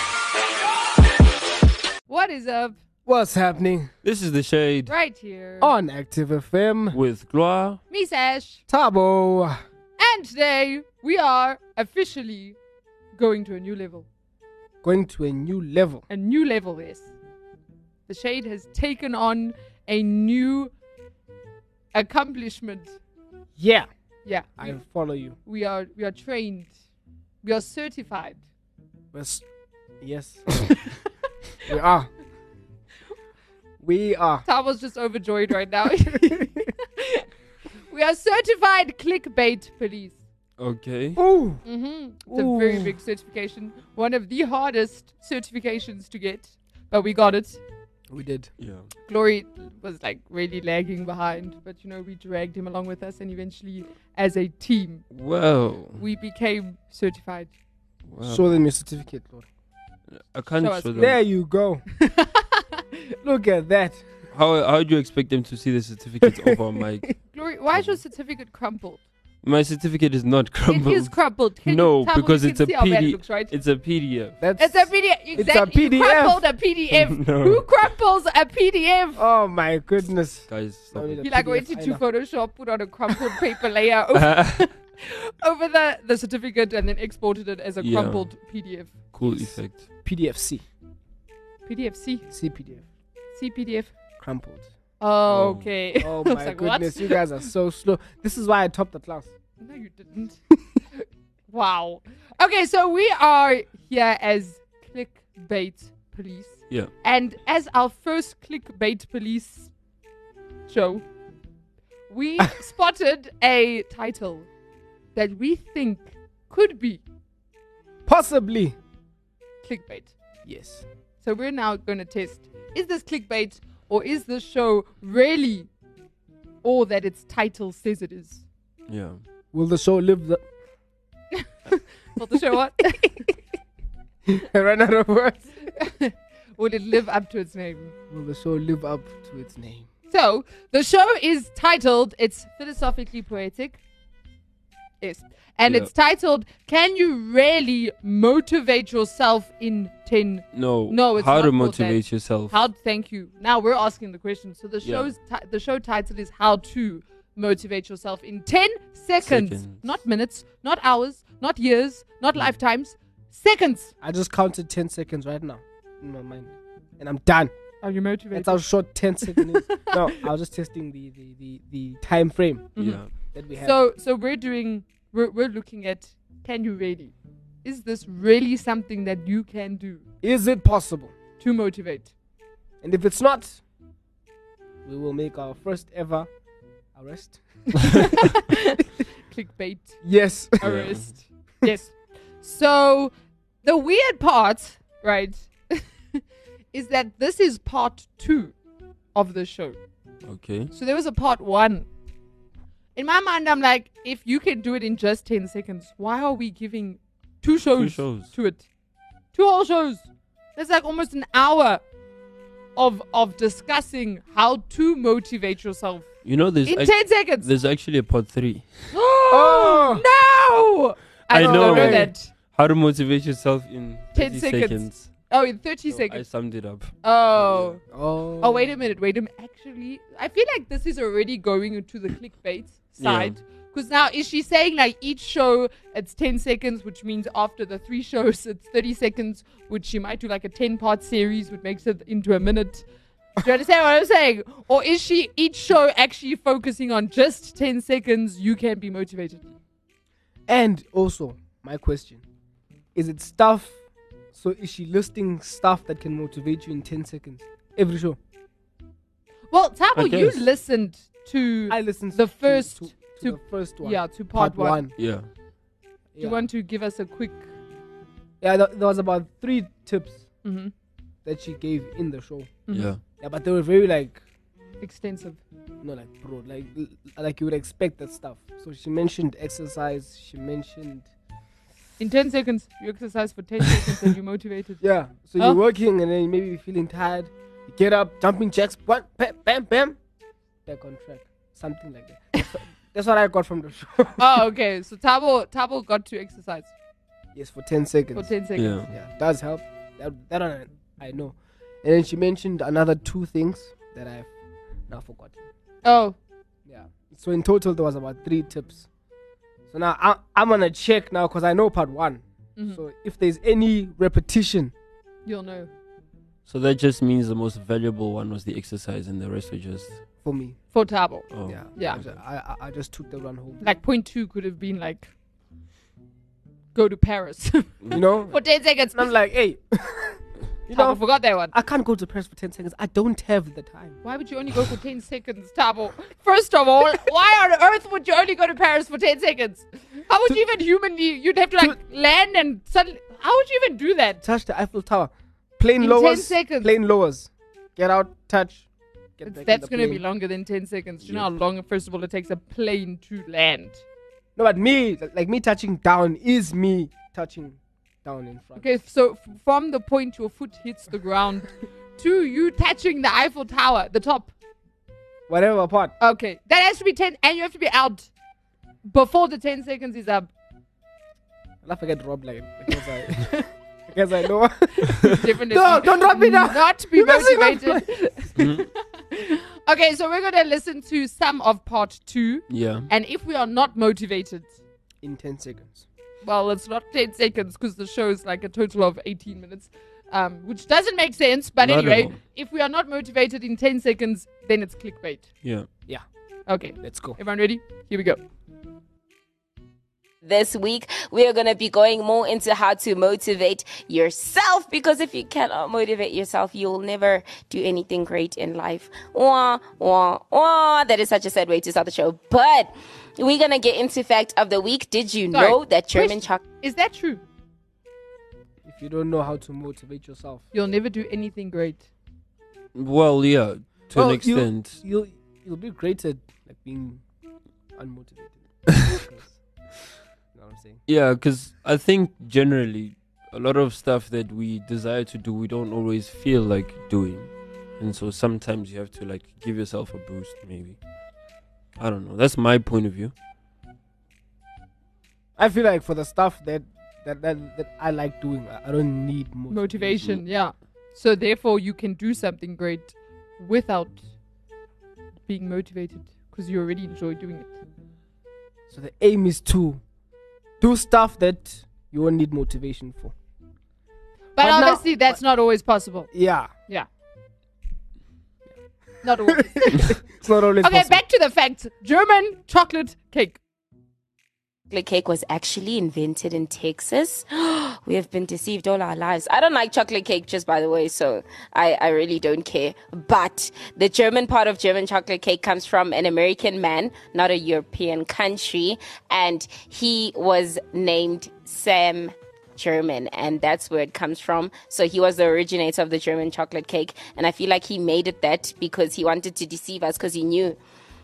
What is up? What's happening This is the shade Right here. on Active FM? with Gloire. Me, Sash. Tabo. And today, we are officially going to a new level. Going to a new level. A new level is. The Shade has taken on a new accomplishment. Yeah. Yeah. I follow you. We are we are trained. We are certified. Yes. Yes. we are. We are. Tabo's just overjoyed right now. we are certified clickbait police. Okay. Ooh. hmm It's a very Ooh. big certification. One of the hardest certifications to get, but we got it. We did. Yeah. Glory was like really lagging behind, but you know, we dragged him along with us, and eventually, as a team, Wow. we became certified. wow. Show them your certificate, Lord. I can't show us. show them. There you go. Look at that. How how do you expect them to see the certificates over mic? Glory, why is your certificate crumpled? My certificate is not crumbled. It is crumpled. Can No, you tell me- because you it's can a see how bad it PD looks, right? It's a PDF. That's It's a PDF. Exactly. You PDF. crumpled a PDF. No. Who crumples a PDF? Oh my goodness. Guys, No, stop it. we You like went PDF, into I know. Photoshop, put on a crumpled paper layer over, over the, the certificate, and then exported it as a Yeah. crumpled PDF. cool Yes. effect. PDFC. PDF C. CPDF. C PDF. Crumpled. Oh, Oh. okay. Oh I was my like, what? goodness. You guys are so slow. This is why I topped the class. No, you didn't. wow. Okay, so we are here as clickbait police. Yeah. And as our first clickbait police show, we spotted a title that we think could be Possibly. clickbait. Yes. So we're now going to test is this clickbait or is this show really all that its title says it is? Yeah. Will the show live the Will the show what? I ran out of words. Will it live up to its name? Will the show live up to its name? So the show is titled it's philosophically poetic. Yes. And Yeah. it's titled Can You Really Motivate Yourself in 10 No. No, it's How not to called motivate yourself. How thank you. Now we're asking the question. So the Yeah. show's ti- the show title is How to Motivate Yourself in 10 seconds. Seconds. Mm. Not minutes, not hours, not years, not lifetimes. Seconds. I just counted 10 seconds right now in my mind. And I'm done. Are you motivated? That's how short 10 seconds is. No, I was just testing the, the, the, the time frame yeah. that we have. Mm-hmm. So so we're doing we're, we're looking at can you really? Is this really something that you can do is it possible? to motivate? And if it's not, we will make our first ever arrest. Clickbait Yes. Yeah. arrest. yes. So the weird part, right, is that this is part two of the show. Mm-hmm. Okay. So there was a part one. In my mind, I'm like, if you can do it in just 10 seconds, why are we giving two shows, shows. to it? Two whole shows. That's like almost an hour of of discussing how to motivate yourself You know there's in ac- 10 seconds. there's actually a part three. oh, no! I, I don't know. know. that. How to motivate yourself in 30 10 seconds. Oh, in 30 No, I seconds. summed it up. Oh. Oh. Oh, wait a minute. Wait a minute. Actually, I feel like this is already going into the clickbait side. Because now, is she saying like each show it's 10 seconds, which means after the three shows it's 30 seconds, which she might do like a 10 part series, which makes it into a minute? Do you understand what I'm saying? Or is she each show actually focusing on just 10 seconds? You can be motivated. And also, my question is it stuff? So is she listing stuff that can motivate you in 10 seconds? Every show. Well, Tabo, I you guess. listened to. I listened The to- to- first to, to to- the first one. yeah, to part, one. Yeah. Do you want to give us a quick. Yeah, there, there was about three tips mhm, that she gave in the show. mhm, Yeah. Yeah, but they were very like, Extensive. you know, like bro, like l- like you would expect that stuff. So she mentioned exercise. She mentioned In 10 seconds, you exercise for 10 seconds and you're motivated. yeah. So Huh? you're working and then maybe you're feeling tired. You get up, jumping jacks, what, bam, bam, bam, back on track, something like that. The fir- That's what I got from the show. oh, okay. So Tabo Tabo got to exercise yes, for 10 seconds. for ten seconds. Yeah. yeah, it does help. That, that one I know. And then she mentioned another two things that I've now forgotten. Oh, Yeah. So in total, there was about three tips. So now I, I'm gonna check now because I know part one. mhm. So if there's any repetition, you'll know So that just means the most valuable one was the exercise, and the rest were just. for me, for Tabo. Oh, yeah, Yeah. okay. I, I I just took that one home. Like point two could have been like go to Paris You know, for ten seconds. and I'm like, hey, you Tabo know, forgot that one. I can't go to Paris for ten seconds. I don't have the time. Why would you only go for 10 seconds, Tabo? First of all, why on earth would you only go to Paris for 10 seconds? How would you even humanly, you'd have to like land and suddenly, how would you even do that? Touch the Eiffel Tower, plane In 10 lowers, seconds. plane lowers, get out, touch, get back in That's the going to be plane. longer than 10 seconds. Do you know Yeah. how long, first of all, it takes a plane to land? No, but me, like me touching down is me touching down in front. Okay, so f- from the point your foot hits the ground to you touching the Eiffel Tower, the top. Whatever part. Okay, that has to be 10, and you have to be out before the 10 seconds is up. And I forget Rob like because I because I know. Definitely. No, don't drop me down. Not be You're messing up motivated. okay, so we're going to listen to some of part two. Yeah. And if we are not motivated, in 10 seconds. well, it's not 10 seconds because the show is like a total of 18 minutes, um, which doesn't make sense. But Not at anyway, all. if we are not motivated in 10 seconds, then it's clickbait. Yeah. Okay, Let's go. everyone ready? Here we go. This week, we are going to be going more into how to motivate yourself because if you cannot motivate yourself, you'll never do anything great in life. Wah, wah, wah. That is such a sad way to start the show. But we're going to get into fact of the week. Did you Sorry. know that German Question. chocolate? Is that true? If you don't know how to motivate yourself, You'll never do anything great. Well, yeah. To Well, an you- extent. you'll you'll be great at like being unmotivated. Because- you know what I'm saying? Yeah, because I think generally a lot of stuff that we desire to do, we don't always feel like doing, and so sometimes you have to like give yourself a boost, maybe. I don't know. That's my point of view. I feel like for the stuff that that that, that I like doing, I, I don't need motivation. motivation yeah so therefore you can do something great without being motivated because you already enjoy doing it So the aim is to do stuff that you won't need motivation for. but, But now- obviously that's not always possible Yeah, yeah not always it's not always okay possible. back to the facts german chocolate cake chocolate cake was actually invented in Texas. we have been deceived all our lives. I don't like chocolate cake, just by the way, so I, I really don't care. But the German part of German chocolate cake comes from an American man, not a European country, and he was named Sam German, and that's where it comes from. So he was the originator of the German chocolate cake, and I feel like he made it that because he wanted to deceive us because he knew